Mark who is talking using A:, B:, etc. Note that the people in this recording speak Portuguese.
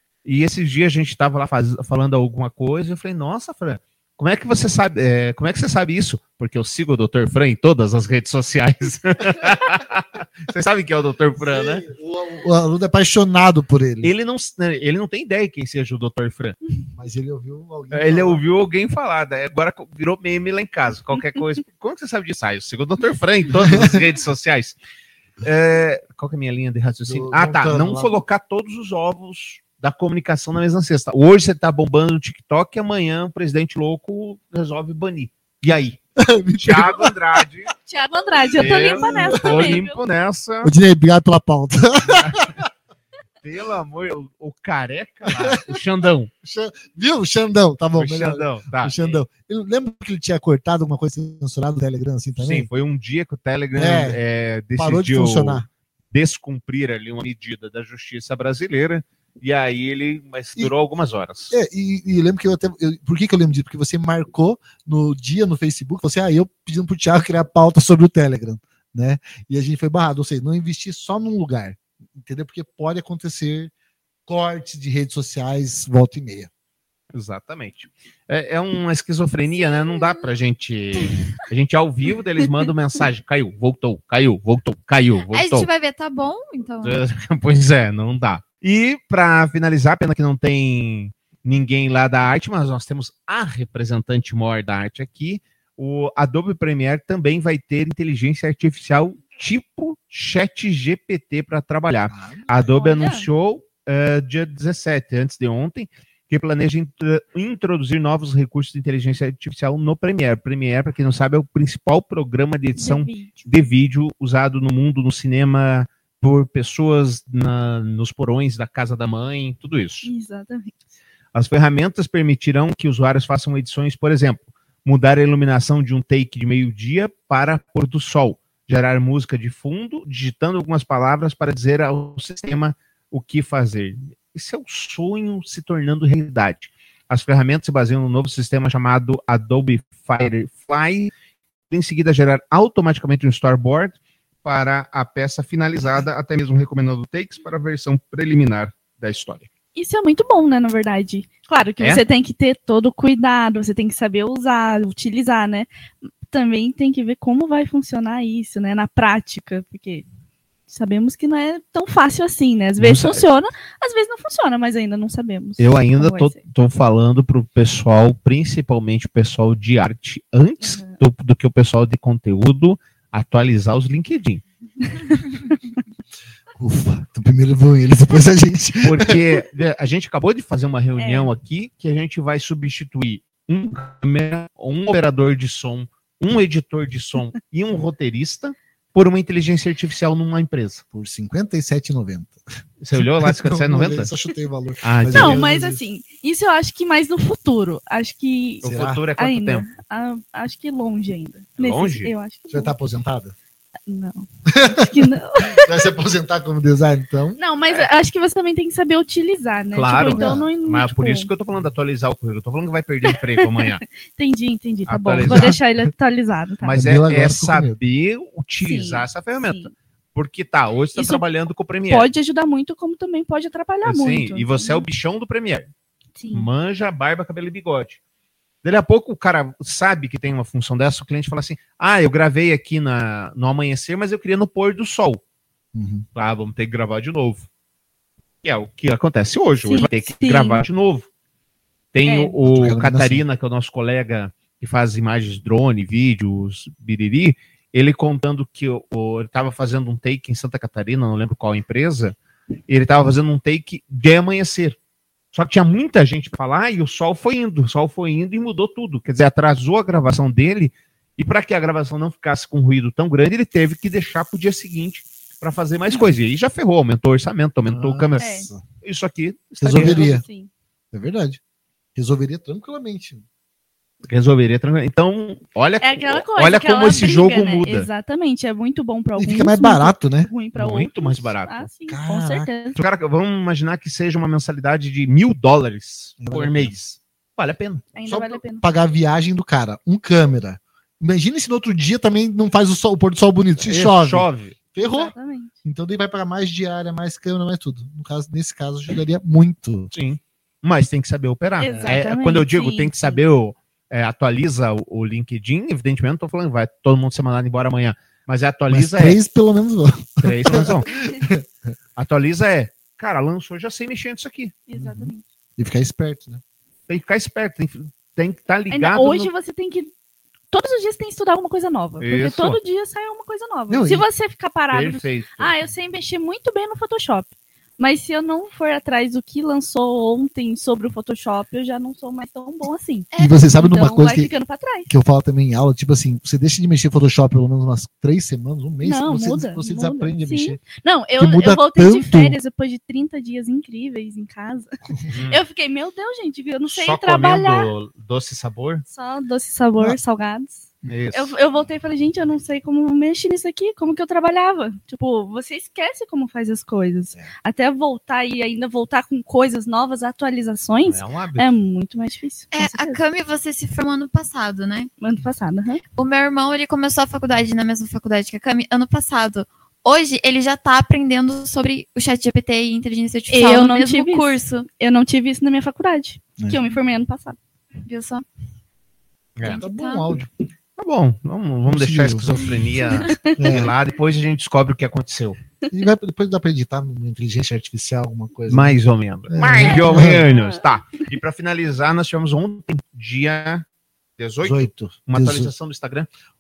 A: e esses dias a gente tava lá faz- falando alguma coisa, eu falei, nossa, Fran, como é que você sabe? é, como é que você sabe isso? Porque eu sigo o Dr. Fran em todas as redes sociais. Você sabe quem é o Dr. Fran, né?
B: O, o aluno é apaixonado por ele.
A: Ele não, né, ele não tem ideia quem seja o Dr. Fran.
B: Mas ele ouviu alguém.
A: É, Ele
B: falar.
A: ouviu alguém falar, daí agora virou meme lá em casa. Qualquer coisa. Como que você sabe disso? Ah, eu sigo o Dr. Fran em todas as redes sociais. É, qual que é a minha linha de raciocínio?
B: Do-
A: ah, tá.
B: montando
A: Não
B: lá.
A: colocar todos os ovos da comunicação na mesma cesta. Hoje você tá bombando no TikTok e amanhã o presidente louco resolve banir. E aí? Tiago Andrade.
C: Tiago Andrade, eu tô
A: Eu
C: limpa nessa
A: Tô
C: também. viu?
A: limpo nessa.
B: Ô, Dinei, obrigado pela pauta.
A: Pelo amor, o, o careca lá, o Xandão.
B: Viu, Xandão? Tá bom,
A: o
B: melhor.
A: Xandão, tá.
B: O Xandão. Ele- lembra que ele tinha cortado alguma coisa censurada no Telegram assim também? É,
A: Sim, foi um dia que o Telegram eh,
B: Parou de
A: decidiu
B: funcionar.
A: descumprir ali uma medida da justiça brasileira. E aí ele, mas
B: E-
A: durou algumas horas.
B: É, e, e eu lembro que eu até. eu- por que, que eu lembro disso? Porque você marcou no dia no Facebook, você, ah, eu pedindo pro Thiago criar pauta sobre o Telegram, né? E a gente foi barrado. Ou seja, não investir só num lugar, entendeu? Porque pode acontecer cortes de redes sociais volta e meia.
A: Exatamente. É, é uma esquizofrenia, né? Não dá pra gente. A gente ao vivo, daí eles mandam mensagem: caiu, voltou, caiu, voltou, caiu,
D: Aí a gente
A: voltou.
D: vai ver, tá bom? Então.
A: Pois é, não dá. E pra finalizar, pena que não tem ninguém lá da arte, mas nós temos a representante maior da arte aqui. O Adobe Premiere também vai ter inteligência artificial tipo Chat GPT para trabalhar.
B: Ah,
A: A Adobe
C: Olha.
A: anunciou eh, dia 17, antes de ontem, que planeja intra- introduzir novos recursos de inteligência artificial no Premiere. Premiere, para quem não sabe, é o principal programa de edição de vídeo usado no mundo, no cinema, por pessoas na- nos porões da casa da mãe, tudo isso.
C: Exatamente.
A: As ferramentas permitirão que usuários façam edições, por exemplo, mudar a iluminação de um take de meio-dia para pôr do sol, gerar música de fundo, digitando algumas palavras para dizer ao sistema o que fazer. Esse é o sonho se tornando realidade. As ferramentas se baseiam no novo sistema chamado Adobe Firefly, em seguida gerar automaticamente um storyboard para a peça finalizada, até mesmo recomendando takes para a versão preliminar da história.
C: Isso é muito bom, né, na verdade. Claro que
A: É?
C: você tem que ter todo o cuidado, você tem que saber usar, utilizar, né? Também tem que ver como vai funcionar isso, né, na prática, porque sabemos que não é tão fácil assim, né? Às
A: Não
C: vezes
A: sabe.
C: funciona, às vezes não funciona, mas ainda não sabemos.
A: Eu ainda
C: como é vai
A: tô,
C: ser.
A: tô falando pro pessoal, principalmente o pessoal de arte, antes do, do que o pessoal de conteúdo atualizar os LinkedIn.
B: Ufa, então primeiro vão eles, depois a gente.
A: Porque né, a gente acabou de fazer uma
C: É.
A: reunião aqui que a gente vai substituir um câmera, um operador de som, um editor de som e um roteirista por uma inteligência artificial numa empresa.
B: Por R$ 57,90.
A: Você olhou lá,
B: Não, eu
A: 90?
B: Então, Só chutei o valor.
A: Ah,
B: Mas
A: então,
C: Não,
B: eu-
C: mas assim, isso eu acho que mais no futuro. Acho que
A: o
B: será?
A: futuro é quanto
C: ainda.
A: tempo?
C: Ah, acho que longe ainda.
A: Longe?
C: eu acho que
B: Você já tá aposentada?
C: não. Acho que não.
B: Vai se aposentar como design, então?
C: Não, mas acho que você também tem que saber utilizar, né?
A: É. Claro.
C: Tipo, então não, não,
A: Mas é por
C: tipo,
A: isso que eu tô falando de atualizar o currículo. Eu tô falando que vai perder emprego amanhã.
C: Entendi, entendi. Tá bom.
A: Atualizar.
C: Vou deixar ele atualizado, tá?
A: Mas
B: A
A: é,
B: Camila agora
A: é
B: ficou com medo.
A: saber utilizar essa ferramenta.
C: Sim.
A: Porque tá, hoje você tá
C: Isso
A: trabalhando com o Premiere.
C: Pode ajudar muito, como também pode atrapalhar
A: Sim,
C: muito. né?
A: e você é o bichão do Premiere.
C: Sim.
A: Manja, barba, cabelo e bigode. Daí a pouco o cara sabe que tem uma função dessa, o cliente fala assim: ah, eu gravei aqui na, no amanhecer, mas eu queria no pôr do sol.
B: Uhum.
A: Ah, vamos ter que gravar de novo. Que é o que acontece hoje. hoje
C: Sim,
A: vai ter que
C: sim.
A: gravar de novo. Tem
C: É.
A: o- o,
B: Iluminação.
A: Catarina, que é o nosso colega que faz imagens drone, vídeos, biriri, ele contando que o, o- ele estava fazendo um take em Santa Catarina, não lembro qual empresa, e ele estava fazendo um take de amanhecer. Só que tinha muita gente para lá e o sol foi indo, o sol foi indo e mudou tudo. Quer dizer, atrasou a gravação dele e para que a gravação não ficasse com um ruído tão grande, ele teve que deixar para o dia seguinte para fazer mais coisa. E aí já ferrou, aumentou o orçamento, aumentou
B: Ah.
A: o câmera.
C: É.
B: Nossa,
A: Isso aqui estaria-
B: Resolveria.
C: Sim.
B: É verdade. Resolveria tranquilamente.
A: resolveria tranquilamente. Então, olha,
C: É aquela coisa.
A: olha
C: aquela
A: como esse
C: briga,
A: jogo
C: né?
A: muda.
C: Exatamente. É muito bom pra
B: E
C: alguns.
B: fica mais
C: muito
B: barato, né?
C: Ruim pra
A: Muito
C: outros.
A: mais barato.
C: Ah, sim, com
B: Caraca.
C: certeza.
A: O cara, vamos imaginar que seja uma mensalidade de mil dólares
B: Vale a
A: por
B: pena.
A: mês. Vale a pena.
C: Ainda
B: Só
C: vale a pena.
B: Pagar a viagem do cara, um câmera. Imagina se no outro dia também não faz o, sol, o pôr do sol bonito. Se
A: É,
B: chove,
A: chove. É.
B: ferrou.
C: Exatamente.
B: Então daí vai pagar mais diária, mais câmera, mais tudo. No caso, nesse caso, ajudaria muito.
A: Sim. Mas tem que saber operar. É,
C: Exatamente,
A: quando eu digo
C: sim,
A: tem que
C: sim.
A: saber, o- é, atualiza o, o LinkedIn, evidentemente, não tô falando, vai todo mundo ser mandado embora amanhã. Mas é
B: Mas
A: atualiza é.
B: três, pelo menos, vão.
A: Três razão. Atualiza é. Cara, lançou, já sei mexer nisso aqui.
C: Exatamente.
B: E ficar esperto, né?
A: Tem que ficar esperto, tem, que- tem que estar
C: Ainda
A: ligado.
C: hoje
A: no-
C: você tem que. Todos os dias você tem que estudar alguma coisa nova.
A: Isso.
C: Porque todo dia sai alguma coisa nova.
B: Não,
C: Se
B: e-
C: você ficar parado no
A: Perfeito.
C: Ah, eu sei mexer muito bem no Photoshop. Mas se eu não for atrás do que lançou ontem sobre o Photoshop, eu já não sou mais tão bom assim.
D: É,
B: E você sabe numa
C: então
B: coisa
C: vai
B: que,
C: ficando pra trás.
B: que eu falo também em aula, tipo assim, você deixa de mexer Photoshop pelo menos umas três semanas, um mês,
C: Não,
B: você,
C: muda,
B: você
C: muda,
B: desaprende
C: sim.
B: a mexer.
C: Não, eu,
B: Que muda
C: eu voltei
B: tanto.
C: de férias depois de 30 dias incríveis em casa.
A: Uhum.
C: Eu fiquei, meu Deus, gente, eu não sei
A: Hum. Só
C: trabalhar.
A: comendo doce e sabor.
C: Só doce sabor,
B: Não.
C: salgados.
A: Isso.
C: Eu, eu voltei e falei, gente, eu não sei como mexer nisso aqui, como que eu trabalhava. Tipo, você esquece como faz as coisas.
B: É.
C: Até voltar e ainda voltar com coisas novas, atualizações,
A: É um hábito.
C: é, muito mais difícil. com
D: É, a
C: certeza.
D: Cami, você se formou ano passado, né?
C: Ano passado, aham.
D: O meu irmão, ele começou a faculdade na mesma faculdade que a Cami ano passado. Hoje, ele já tá aprendendo sobre o chat GPT e inteligência artificial
C: Eu
D: no
C: não
D: mesmo
C: tive isso.
D: curso.
C: Eu não tive isso na minha faculdade.
B: É.
C: Que eu me formei ano passado.
D: Viu só?
A: É.
B: Tá
D: Tá.
B: bom o áudio.
A: Tá bom, vamos, vamos deixar a
B: Sim.
A: esquizofrenia de
B: É,
A: lá, depois a gente descobre o que aconteceu.
B: e vai- depois dá pra editar numa inteligência artificial, alguma coisa.
A: Mais ou menos.
B: É.
A: Mais ou
B: É.
A: menos. Tá. né? E para finalizar, nós tivemos ontem, dia 18,
B: 18.
A: uma
B: 18.
A: atualização do Instagram.